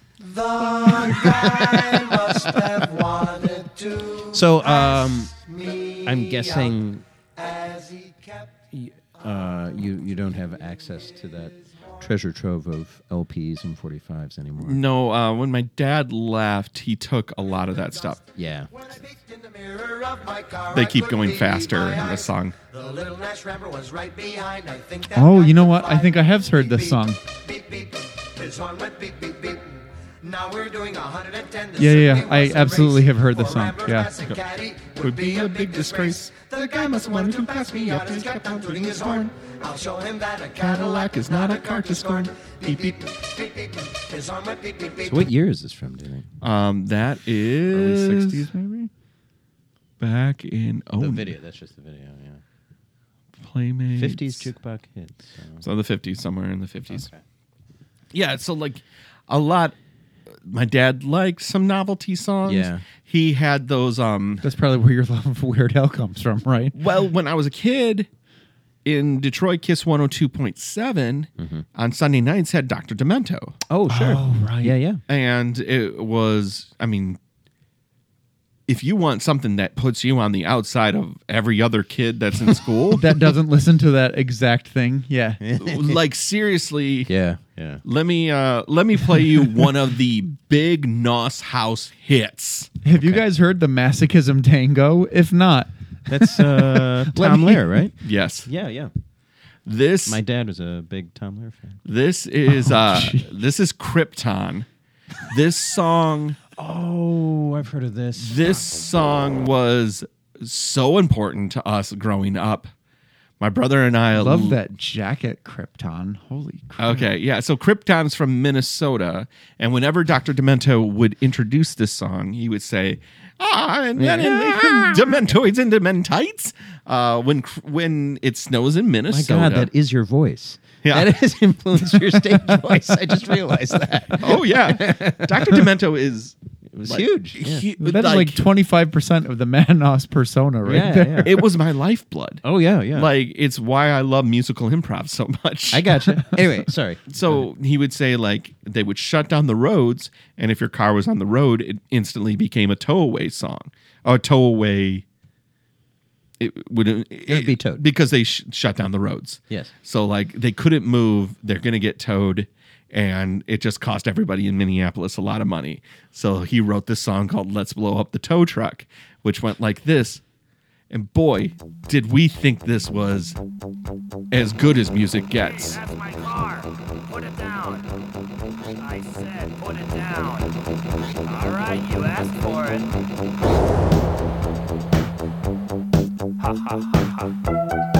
The guy must have wanted to So um, me I'm guessing as he kept uh, you you don't have access to that treasure trove of LPs and 45s anymore. No, uh, when my dad left, he took a lot of that stuff. Yeah. when I peeked in the mirror of my car. They I keep couldn't going believe faster my in the eyes. song. The little Nash Rammer was right behind. I think that Oh, guy you know could what? I fly. think I have heard this Beep, song. Beep, beep, beep. His horn went beep, beep, beep. Now we're doing 110. This Yeah, yeah, yeah. certainly was I a absolutely race. have heard this For song. Rambler Yeah. passing Caddy Would be a big disgrace. The guy must have wanted to pass me out. He's kept on tooting his horn. I'll show him that a Cadillac Cadillac is is not not a a cart to scorn. Beep, beep, beep, beep. His horn went beep, beep, beep. So what year is this from? Do you think? Um, that is Early 60s maybe. Back in oh, That's just the video. Yeah. Playmates. 50s jukebox hits. so- So the 50s, somewhere in the 50s. Yeah, so like a lot. My dad liked some novelty songs. Yeah. He had those. um That's probably where your love of Weird Al comes from, right? Well, when I was a kid in Detroit, Kiss 102.7 on Sunday nights had Dr. Demento. Mm-hmm. Oh sure. Oh, right. Yeah yeah. And it was, I mean, if you want something that puts you on the outside of every other kid that's in school, That doesn't listen to that exact thing. Yeah. like seriously, Yeah yeah. Let me uh let me play you one of the big Nos House hits. Have you guys heard the masochism tango? If not, That's uh, Let Tom me- Lehrer, right? Yes. Yeah yeah. This My dad was a big Tom Lehrer fan. this is Oh, uh gee. this is Krypton. This song Oh, I've heard of this. this song was so important to us growing up. My brother and I love l- that jacket, Krypton. Holy crap. Okay, Mm-hmm. yeah. So Krypton's from Minnesota, and whenever Dr. Demento would introduce this song, he would say, "Ah, and then in Dementoids and Dementites." Uh, when cr- when it snows in My Minnesota, God, that is your voice. Yeah. That has influenced your stage voice. I just realized that. oh yeah, Dr. Demento is it was huge, yeah. That's like twenty five percent of the Manos persona, right Yeah, there. yeah. it was my lifeblood. Oh yeah, yeah. Like it's why I love musical improv so much. I gotcha. Anyway, sorry. So he would say like they would shut down the roads, and if your car was on the road, it instantly became a tow away song, a tow away. it would it, would be towed. because they sh- shut down the roads. Yes. So like they couldn't move, they're going to get towed and it just cost everybody in Minneapolis a lot of money. So he wrote this song called Let's Blow Up the Tow Truck, which went like this. And boy, did we think this was as good as music gets. That's my car. Put it down. I said, put it down. All right, you asked for it.